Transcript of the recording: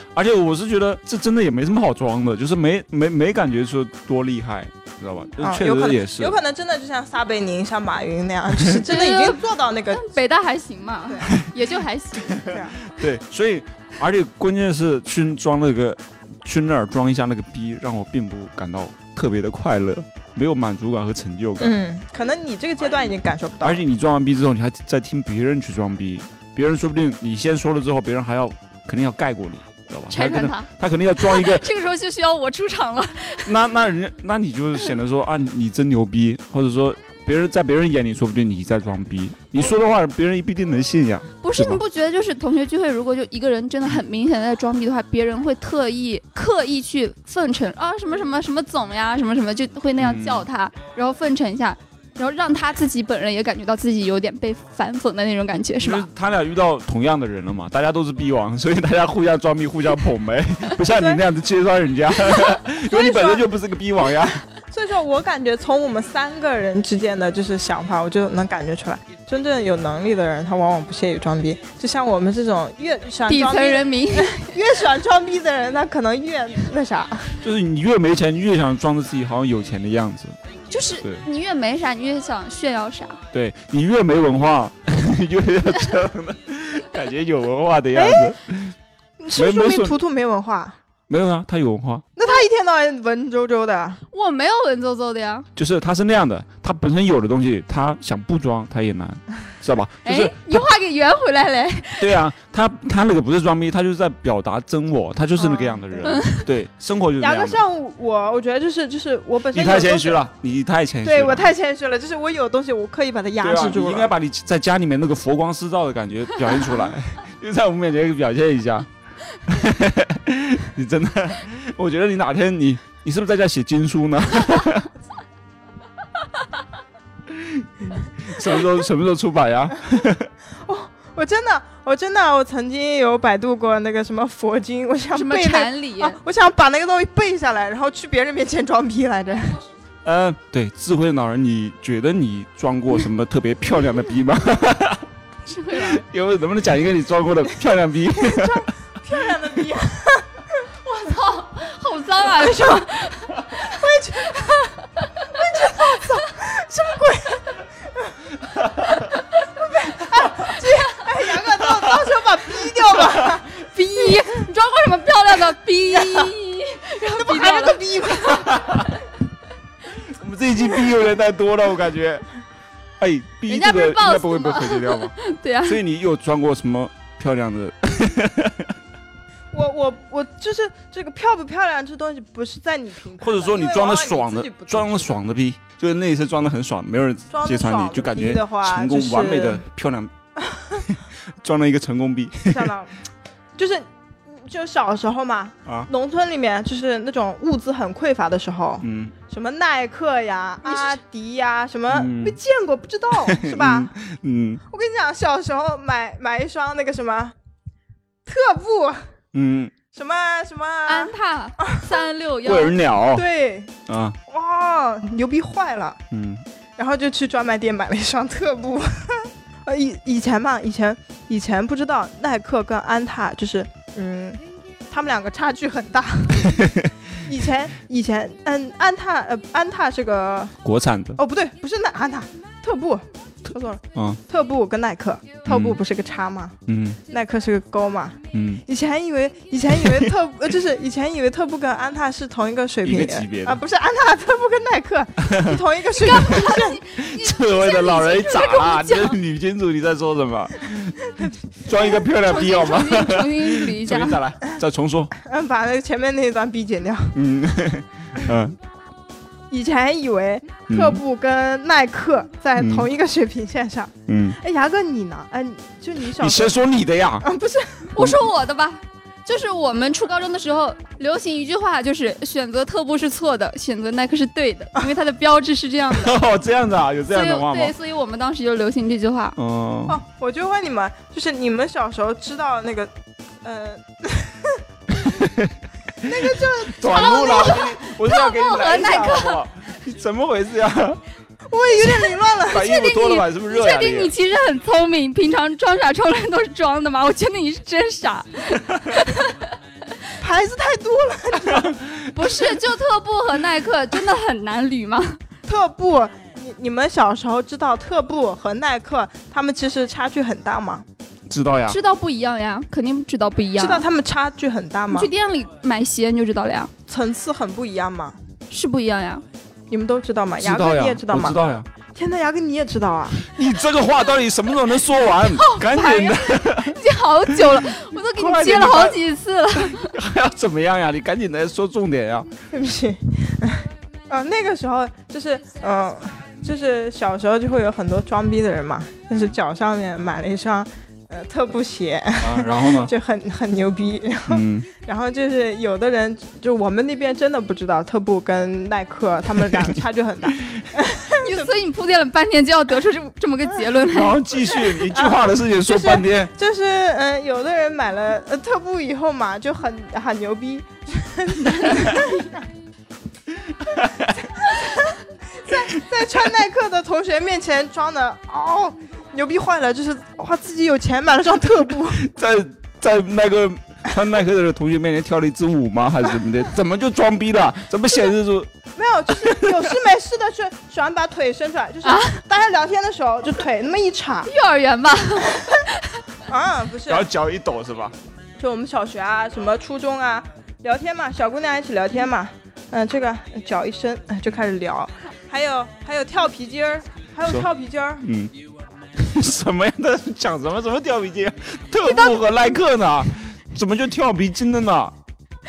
而且我是觉得这真的也没什么好装的，就是没 没没感觉说多厉害，知道吧？啊确有可实能也是有，可能真的就像撒贝宁、像马云那 样，就是真的已经做到那 个北大还行嘛对，也就还行。这样。对，所以而且关键是去装那个去那儿装一下那个逼，让我并不感到特别的快乐，没有满足感和成就感。嗯，可能你这个阶段已经感受不到而。且你装完逼之后，你还在听别人去装逼，别人说不定你先说了之后，别人还要肯定要盖过你，知道吧？他拆可穿 能他，他肯定要装一个这个时候就需要我出场了。 那那人家那你就显得说啊，你真牛逼，或者说别人在别人眼里说不定你在装逼，你说的话别人不一定能信呀。不是是吧你不觉得就是同学聚会，如果就一个人真的很明显地在装逼的话，别人会特意刻意去奉承啊什么什么什么总呀什么什么，就会那样叫他，然后奉承一下，然后让他自己本人也感觉到自己有点被反讽的那种感觉，是就是吧？他俩遇到同样的人了嘛，大家都是逼王，所以大家互相装逼、互相捧呗， 不像你那样子揭穿人家， 因为你本身就不是个逼王呀。所以说我感觉从我们三个人之间的就是想法，我就能感觉出来，真正有能力的人，他往往不屑于装逼。就像我们这种越喜欢底装层逼的人民，越喜欢装逼的人，他可能越那啥。就是你越没钱，越想装着自己好像有钱的样子， 就是对你越没啥，你越想炫耀啥。对你越没文化， 越要装的 感觉有文化的样哎子。是不是说没没明说图图没文化？没有啊，他有文化，那他一天到晚文绉绉的，我没有文绉绉的呀，就是他是那样的，他本身有的东西，他想不装他 也难，知道吧？就哎是，你话给圆回来嘞。对啊，他他那个不是装逼，他就是在表达真我，他就是那个嗯样 的人。对，生活就是牙那哥样的。像我，我觉得就是就是我本身你有东太西谦虚，了，你太谦虚了。对我太谦虚了，就是我有东西我刻意把它压对啊制住你应该了。把你在家里面那个佛光四照的感觉表现出 来，就在我们面前表现一下。 你真的，我觉得你哪天你你是不是在家写经书呢？ 什么时候什么时候出版呀？我真的，我真的，我曾经有百度过那个什么佛经，我想什么背那禅 理？啊，我想把那个东西背下来，然后去别人面前装逼 来着。嗯，对，智慧老人，你觉得你装过什么特别漂亮的逼 吗？是会吧因为能不能讲一个你装过的漂 亮逼？漂亮的逼，好脏啊！是吧？哎，杨哥，到到时候把逼掉吧，逼， 你装过什么漂亮的逼？那不还是个 逼吗？我们这一期逼有点太多了，我感觉。哎，逼人家这不个是应该 boss 不会被吗和谐掉 吧？对呀、所以你有装过什么漂亮的？我我我就是这个漂不漂亮这东西不是在你评判的，或者说你因为装的往往爽自的己不，自装的知爽的逼，就是那一次装的很爽，没有人装揭得穿你，爽就感的逼觉的话成功就是完美的 漂 亮，装了一个成功逼道吗？就是就小时候嘛，啊，农村里面就是那种物资很匮乏的时候，嗯，什么耐克呀、你是阿迪呀，什么嗯没见过不知道 是吧？嗯我跟你讲，小时候买买一双那个什么特步，嗯，什么什么安踏 三六幺过，人鸟对，嗯啊，哇，牛逼坏了！嗯，然后就去专卖店买了一双特步。 呃，以以前嘛，以前以前不知道耐克跟安踏就是，嗯，他们两个差距很 大。以前以前，嗯，安踏呃，安踏是个国产的哦不对，不是耐安踏，特步说错了，啊，特步跟耐克，特步嗯不是个叉吗？嗯耐克是个勾嘛？嗯，以前以为以前以为 特步呃就是以前以为特步跟安踏是同一个水平一个级别的啊，不是安踏特步跟耐 克是同一个水平这位的老人咋了？你这女金主你在说 什么？装一个漂亮重逼新好重吗？新重新捋一重下 新，再来，再重说。嗯， 把那个前面那一段逼剪掉。嗯嗯，以前以为特步跟耐克在同一个水平线上。嗯，哎，牙哥你呢？哎，就你小你时候先说你的呀。 啊，不是我说我的吧。就是我们初高中的时候流行一句话，就是选择特步是错的，选择耐克是对 的，因为它的标志是这样的。哦，这样子啊， 有这所样以的话吗对，？所以我们当时就流行这句话。嗯，哦，我就问你们，就是你们小时候知道那个，呃，短路了， 我给你我是要给你来一特步和下，耐好不好？你怎么回 事呀？我也有点 凌乱了。把衣服脱了吧，是不是你热呀确？定你其实很聪明，平常装傻充愣都是装的吗？我觉得你是真 傻，牌子太多了，不是？就特步和耐克真的很难捋 吗？特步，你你们小时候知道特步和耐克他们其实差距很大吗？知道呀，知道不一样呀，肯定知道不一样。啊知道他们差距很大你吗去？店里买鞋你就知道了呀，层次很不一样吗？是不一样呀。你们都知道吗？知牙道哥呀，你也知道我吗知？道呀。天呐，牙哥你也知道啊！你这个话到底什么时候能说 完？赶紧的，已经好久了，我都给你接了好几 次了。还要怎么样呀？你赶紧的说重 点呀。对不起， 呃，那个时候就是，嗯、就是小时候就会有很多装逼的人嘛，就是脚上面买了一双呃特步鞋，啊，然后呢？就很很牛逼。嗯，然后就是有的人，就我们那边真的不知道特步跟耐克他们俩差距很大。你所以你铺垫了半天，就要得出这这么个结论来然。后继续一句话的事情说就是半天。就是嗯、呃有的人买了、呃、特步以后嘛，就很很牛逼。在在穿耐克的同学面前装的哦牛逼坏了，就是哇自己有钱买了双特步，在在那个穿耐克的同学面前跳了一支舞吗？还是怎么的？怎么就装逼了？怎么显 示出没有就是有事没事的去喜欢把腿伸出来，就是大家聊天的时候就腿那么一叉幼儿园吧，啊，不是然，后脚一抖是吧？就我们小学啊什么初中啊聊天嘛，小姑娘一起聊天嘛，嗯、这个脚一伸、呃就开始聊，还有还有跳皮筋儿，还有说跳皮筋 儿，嗯。 什么呀？他讲什么？什么跳皮筋？啊特步和耐克呢？怎么就跳皮筋 了呢？